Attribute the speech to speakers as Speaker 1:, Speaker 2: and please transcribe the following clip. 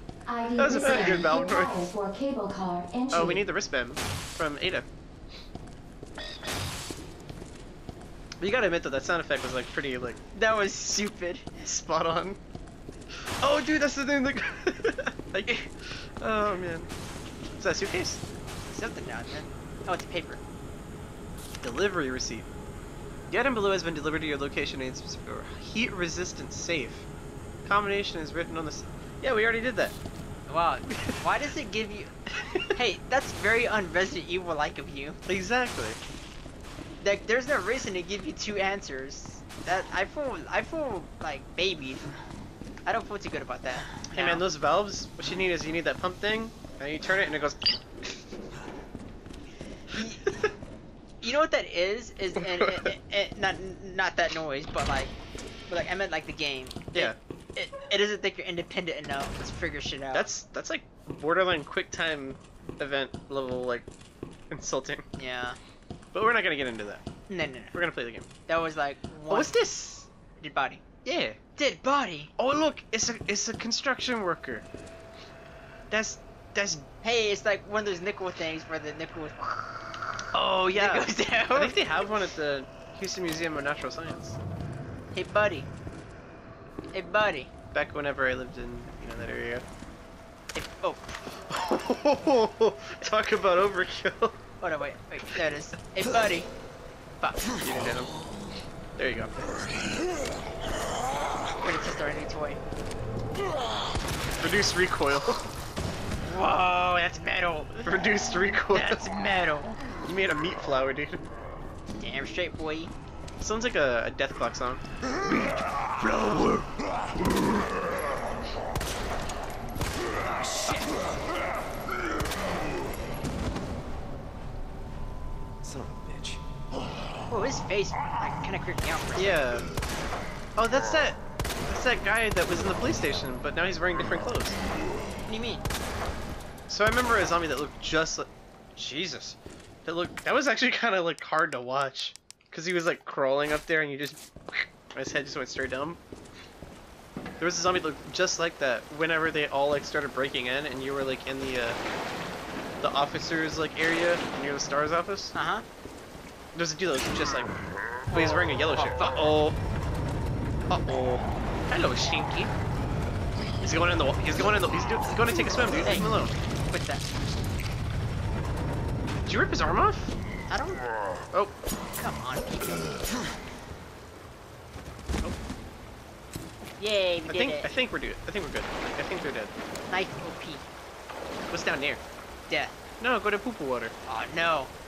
Speaker 1: That was a very
Speaker 2: wristband
Speaker 1: good valve noise.
Speaker 2: for cable car entry.
Speaker 1: oh, we need the wristband from Ada. But you gotta admit though, that sound effect was like pretty like
Speaker 3: That was stupid.
Speaker 1: spot on. Oh, dude, that's the thing. That... like, oh man, is that a suitcase?
Speaker 3: Something down there. Oh, it's a paper.
Speaker 1: Delivery receipt. The item below has been delivered to your location and it's heat-resistant safe. Combination is written on the. Yeah, we already did that.
Speaker 3: Wow. Why does it give you? Hey, that's very un-Resident Evil-like of you.
Speaker 1: Exactly.
Speaker 3: Like, there's no reason to give you two answers. That I feel, I feel like babied. I don't feel too good about that.
Speaker 1: Hey
Speaker 3: now.
Speaker 1: man, those valves. What you need is you need that pump thing, and you turn it, and it goes.
Speaker 3: You know what that is? Is and, and, and- not not that noise, but like, but like I meant like the game.
Speaker 1: yeah,
Speaker 3: It, it doesn't think you're independent enough to figure shit out.
Speaker 1: that's that's like borderline quick time event level like insulting.
Speaker 3: yeah.
Speaker 1: But we're not gonna get into that.
Speaker 3: No, no, no.
Speaker 1: We're gonna play the game.
Speaker 3: That was like
Speaker 1: Oh,
Speaker 3: one
Speaker 1: what's this?
Speaker 3: dead body.
Speaker 1: Yeah.
Speaker 3: Dead body.
Speaker 1: Oh look, it's a it's a construction worker. That's that's.
Speaker 3: Hey, it's like one of those nickel things where the nickel was.
Speaker 1: Oh yeah.
Speaker 3: It goes down.
Speaker 1: I think they have one at the Houston Museum of Natural Science.
Speaker 3: Hey, buddy. Hey, buddy.
Speaker 1: Back whenever I lived in you know that area.
Speaker 3: Hey, oh,
Speaker 1: Talk about overkill.
Speaker 3: hold on, wait, wait. There it is. Hey, buddy. Fuck.
Speaker 1: You didn't hit him. There you go.
Speaker 3: We're gonna test our new toy.
Speaker 1: Reduced recoil.
Speaker 3: Whoa, that's metal.
Speaker 1: Reduced recoil.
Speaker 3: That's metal.
Speaker 1: You made a meat flower, dude.
Speaker 3: Damn straight, boy.
Speaker 1: Sounds like a, a Deathklok song.
Speaker 4: Son of a bitch.
Speaker 3: Whoa, his face like kind of creeped me out. For a second.
Speaker 1: Yeah. Oh, that's that. That's that guy that was in the police station, but now he's wearing different clothes.
Speaker 3: What do you mean?
Speaker 1: So I remember a zombie that looked just like Jesus. That looked that was actually kind of like hard to watch, cause he was like crawling up there and you just his head just went straight down. There was a zombie that looked just like that. Whenever they all like started breaking in and you were like in the uh, the officers like area near the STARS office.
Speaker 3: Uh huh.
Speaker 1: There's a dude was just like, but he's wearing a yellow
Speaker 3: Oh,
Speaker 1: shirt. Uh oh. Uh oh. Hello, Shinky. He's going in the. He's going in the. He's, do, he's going to take a swim, dude.
Speaker 3: Hey.
Speaker 1: Leave him alone.
Speaker 3: Quit that.
Speaker 1: Did you rip his arm off?
Speaker 3: I don't.
Speaker 1: Oh.
Speaker 3: Come on, people. Yay, we
Speaker 1: I
Speaker 3: did
Speaker 1: think.
Speaker 3: it.
Speaker 1: I think we're good. I think we're good. I think they're dead.
Speaker 3: Knife OP.
Speaker 1: What's down there?
Speaker 3: Death.
Speaker 1: No, go to poo poo water.
Speaker 3: Oh no.